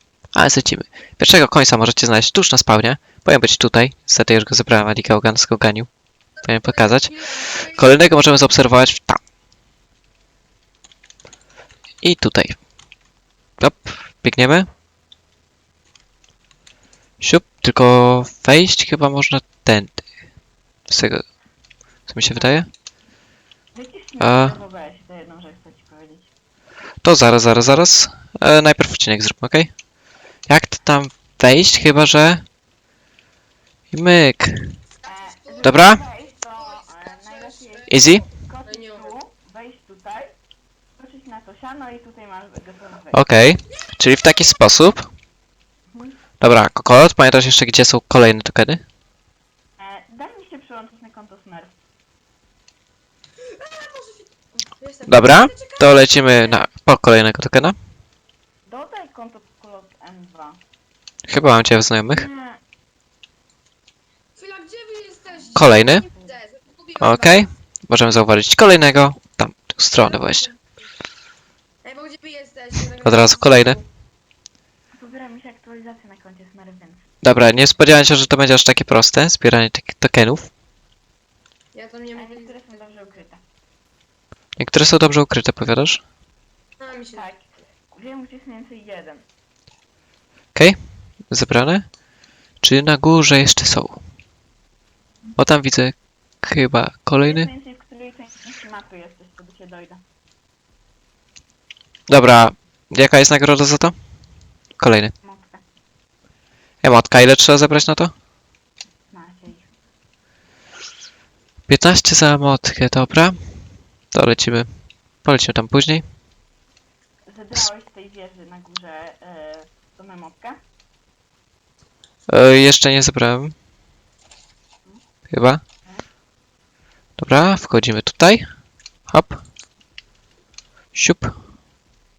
Ale lecimy. Pierwszego końca możecie znaleźć tuż na spawnie. Powinien być tutaj. Niestety już go zebrałem, a Dika Ogan ganił. Powinien pokazać. Kolejnego możemy zaobserwować w tam. I tutaj. Hop, biegniemy. Siup, tylko wejść chyba można tędy. Z tego, co mi się wydaje. A. To zaraz, zaraz, zaraz. E, najpierw odcinek zróbmy, ok? Jak to tam wejść? Chyba, że... I myk. Dobra. Easy? Okej. Czyli w taki sposób. Dobra, Kokolot, pamiętasz jeszcze gdzie są kolejne tokeny? Daj mi się przyłączyć na konto Smurf. Dobra, to lecimy na, po kolejnego tokena. Konto Kulot M2. Chyba mam cię w znajomych. Nie, Chwila, gdzie wy jesteście? Kolejny. Zgubiłem Okej. Możemy zauważyć kolejnego. Tam, w stronę właśnie. Ej, bo gdzie wy jesteście? Od razu kolejny. pobiera mi się aktualizacja na koncie więc... Dobra, nie spodziewałem się, że to będzie aż takie proste, zbieranie takich tokenów. Ja tam nie A mogę niektóre są dobrze ukryte. Niektóre są dobrze ukryte, powiadasz? A, mi się Tak. Wiem, gdzie jest mniej więcej jeden. Okej, zebrane. Czy na górze jeszcze są? O tam widzę chyba kolejny. mniej więcej w której części mapy jesteś, to do ciebie dojdę. Dobra, jaka jest nagroda za to? Kolejny. Mopkę. Emotka, ile trzeba zebrać na to? Macie ich. 15 za emotkę, dobra. To lecimy. Polecimy tam później. Zebrałeś wieży na górze e, tą memotkę? E, jeszcze nie zebrałem. Chyba. Dobra, wchodzimy tutaj. Hop. Siup.